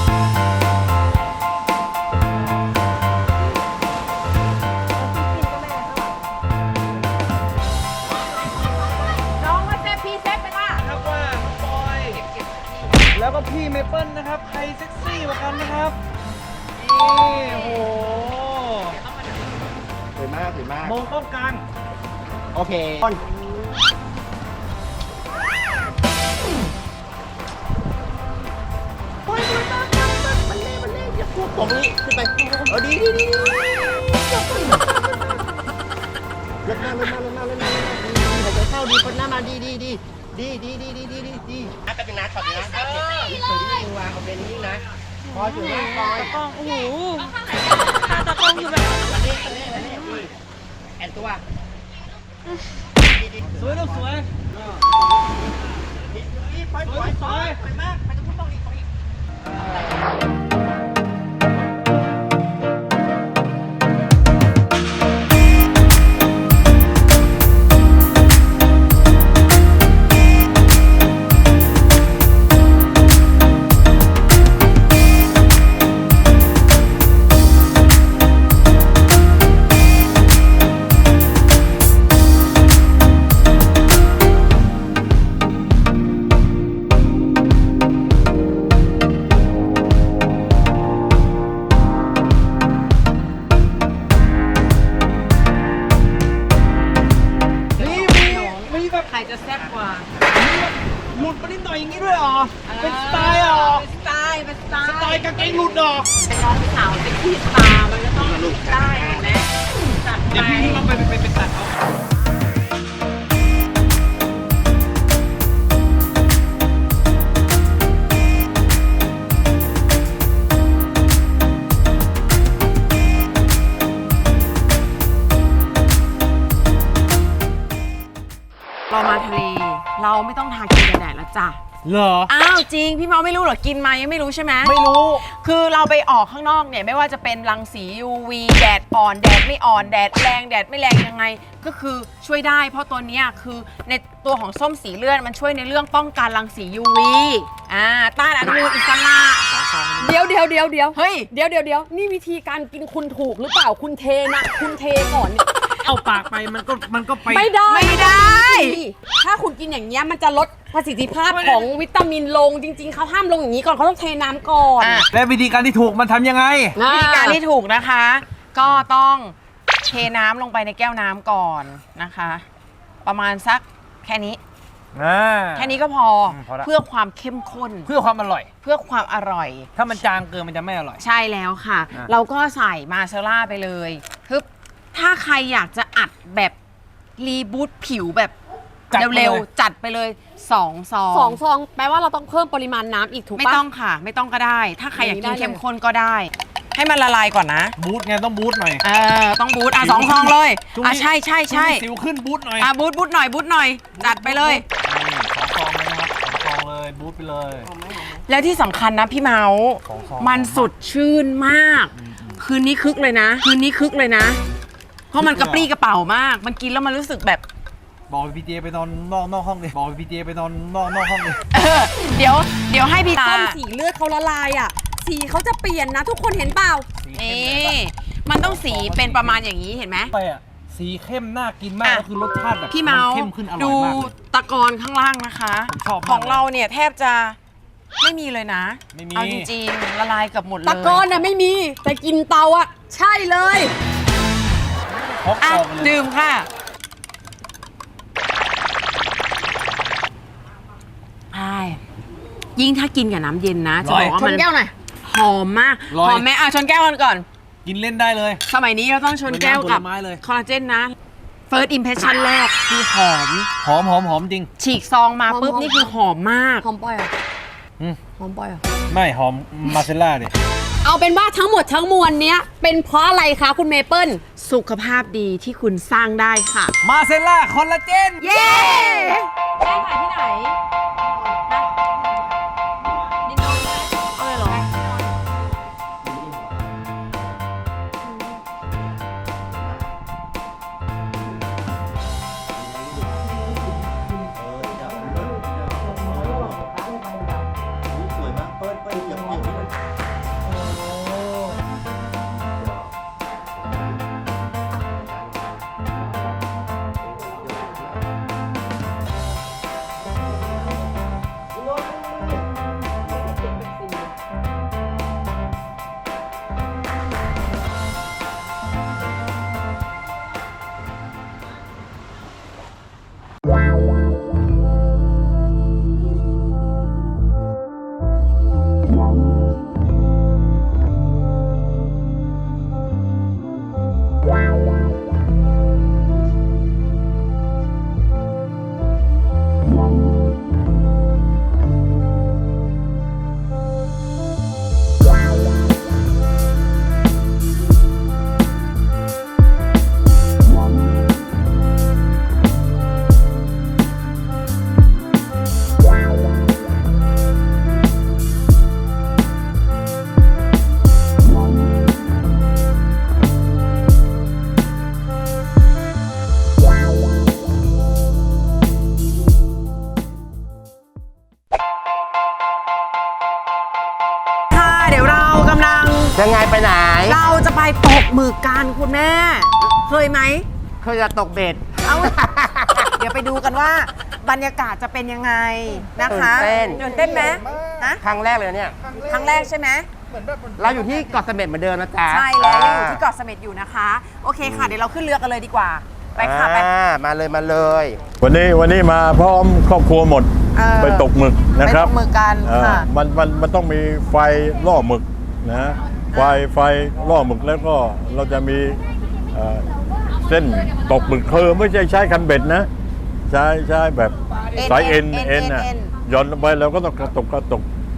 กซี่กว่ากันนะครับนี่โอ้โหสวยมากสวยมากมองกล้องกลางโอเคต้นโอ้ยสวยมากมันมันเล่มันเล่อย่าพูดตรงนี้ขึ้นไปเออดีดีดีดีเลิศมากเลิศมากเลิศมากเลิศมากดีดีหายใจเข้าดีคนหน้ามาดีดีดีดีดีดีดีดีดีดีอะแป๊บนึงนะช็อตนี้นะเออดีเลยดีวางเอาเป็นนิ่งนะ คอยอยมากพอยกล้องโอ้โหตากล้องอยู่แบบนี่นี่นี่แอนตัวสวยลูกสวยนี่ปล่อยปล่อยสวยปล่อยมากไปจะพูดตรงนี้ตรงนี้ มานิดหน่อยอย่างนี้ด้วยเหรอ เป็นสไตล์เหรอ เป็นสไตล์เป็นสไตสล์ไตล์กางเกงหลุดเหรอเป็นน้องสาวเซ็กซี่สตาร์มันก็ต้องได้เห็นไหมจัดไปเดี๋ยวพี่ลองไปไปไปตัดเอาเรามาทะเล เราไม่ต้องทาครีมกันแดดแล้วจ้ะ เหรอ อ้าวจริง พี่เมาไม่รู้เหรอ กินมายังไม่รู้ใช่ไหม ไม่รู้ คือเราไปออกข้างนอกเนี่ย ไม่ว่าจะเป็นรังสี UV แดดอ่อนแดดไม่อ่อนแดดแรงแดดไม่แรงยังไง ก็คือช่วยได้ เพราะตัวเนี้ยคือในตัวของส้มสีเลือดมันช่วยในเรื่องป้องกันรังสี UV อ่าต้านอนุมูลอิสระ เดี๋ยวเดี๋ยวเดี๋ยวเดี๋ยวเฮ้ย เดี๋ยวเดี๋ยวเดี๋ยวนี่วิธีการกินคุณถูกหรือเปล่าคุณเทนะคุณเทก่อน เนี่ยเอาปากไปมันก็มันก็ไป ไม่ได้ไม่ได้ ถ้าคุณกินอย่างเงี้ยมันจะลดประสิทธิภาพของวิตามินลงจริง ๆเขาห้ามลงอย่างนี้ก่อนเขาต้องเทน้ำก่อนอะ และวิธีการที่ถูกมันทำยังไงนะวิธีการที่ถูกนะคะ ก็ต้องเทน้ำลงไปในแก้วน้ำก่อนนะคะ ประมาณสักแค่นี้อ่าแค่นี้ก็พออืมพอละ เพื่อความเข้มข้นเพื่อความอร่อย เพื่อความอร่อย ถ้ามันจางเกินมันจะไม่อร่อย ใช่แล้วค่ะ อะ เราก็ใส่มาเซล่าไปเลยฮึบ ถ้าใครอยากจะอัดแบบรีบูตผิวแบบจัดไปเลย เร็วๆ จัดไปเลย2ซองสองซองแปลว่าเราต้องเพิ่มปริมาณน้ำอีกถูกไม่ปะต้องค่ะ ไม่ต้องก็ได้ ถ้าใครอยากอย่างนี้กินได้เลย เข้มข้นก็ได้ ให้มันละลายก่อนนะ บูทไงต้องบูทหน่อย เออต้องบูตอะสองซองเลยช่วงอะนี้ใช่ใช่ใช่ช่วงนี้สิวขึ้นบูทหน่อยอะบูตบูตหน่อยบูตหน่อย จัดไปเลย นี่สองซองเลยนะครับสองซองเลยบูทไปเลย แล้วที่สำคัญนะพี่เมาส์สองซอง มันสดชื่นมาก คืนนี้คึกเลยนะ คืนนี้คึกเลยนะ เพราะมันกระปรี้กระเป๋ามาก มันกินแล้วมันรู้สึกแบบ บอกพีเจไปนอนนอกนอกห้องดิบอกพีเจไปนอนนอกนอกห้องดิเออเดี๋ยว เดี๋ยวให้พี่ตาส้มสีเลือดเขาละลายอะ สีเขาจะเปลี่ยนนะ ทุกคนเห็นเปล่าสีเอเข้มเลยปะมันต้องสีเป็นประมาณอย่างนี้เห็นไหมไปอะสีเข้มน่ากินมากอะแล้วคือรสชาติแบบพี่เมาส์เข้มขึ้นอร่ดูอยมากเลยตะกอนข้างล่างนะคะผมชอบมากของเราเนี่ยแทบจะไม่มีเลยนะ ไม่มีเอาจริงๆละลายเกับหมดเลย ตะกอนน่ะไม่มี แต่กินเตาอะ ใช่เลย พกอะซองไปเลย ดื่มค่ะ ใช่ ยิ่งถ้ากินกับน้ำเย็นนะจะบอกว่าชมันนแก้วหน่อย หอมมาก ร้อย หอมไหมอะชนแก้วกันก่อน กินเล่นได้เลย สมัยนี้เราต้องชนแก้วกับเหมือนน้ำผลไม้เลย คอลลาเจนนะ first impression แรกคือหอม หอมหอมหอมจริง ฉีกซองมาปุ๊บหอม นี่คือหอมมาก หอมปล่อยเหรอะอืม หอมปล่อยเหรอะไม่หอมมาเซล่าดิ เอาเป็นว่าทั้งหมดทั้งมวลเนี้ยเป็นเพราะอะไรคะคุณเมเปิลสุขภาพดีที่คุณสร้างได้ค่ะ มาเซล่าคอลลาเจน เย้แม่ขายที่ไหนดิน ยังไงไปไหน เราจะไปตกหมึกกันคุณแม่ เคยไหมเขาจะตกเบ็ด เอา เดี๋ยวไปดูกันว่า บรรยากาศจะเป็นยังไงนะคะตื่นเต้น ตื่นเต้นไหมฮะครั้งแรกเลยเนี่ย ครั้งแรกใช่ไหม เราอยู่ที่เกาะเสม็ดเหมือนเดิมนะจ๊ะใช่แล้วยังอยู่ที่เกาะเสม็ดอยู่นะคะ โอเคค่ะ เดี๋ยวเราขึ้นเรือกันเลยดีกว่า ไปค่ะไป อ่ามาเลยมาเลย วันนี้วันนี้มาพร้อมครอบครัวหมดเออไปตกหมึกนะครับไปตกหมึกกันเออค่ะ มันมันมันต้องมีไฟล่อหมึกนะ ไฟไฟล่อหมึกแล้วก็เราจะมีเอ่อเส้นตกหมึกคือไม่ใช่ใช้คันเบ็ดนะ ใช้ใช้แบบสายเอ็นเอ็นอะหย่อนลงไปแล้วก็ต้องกระตุกกระตุก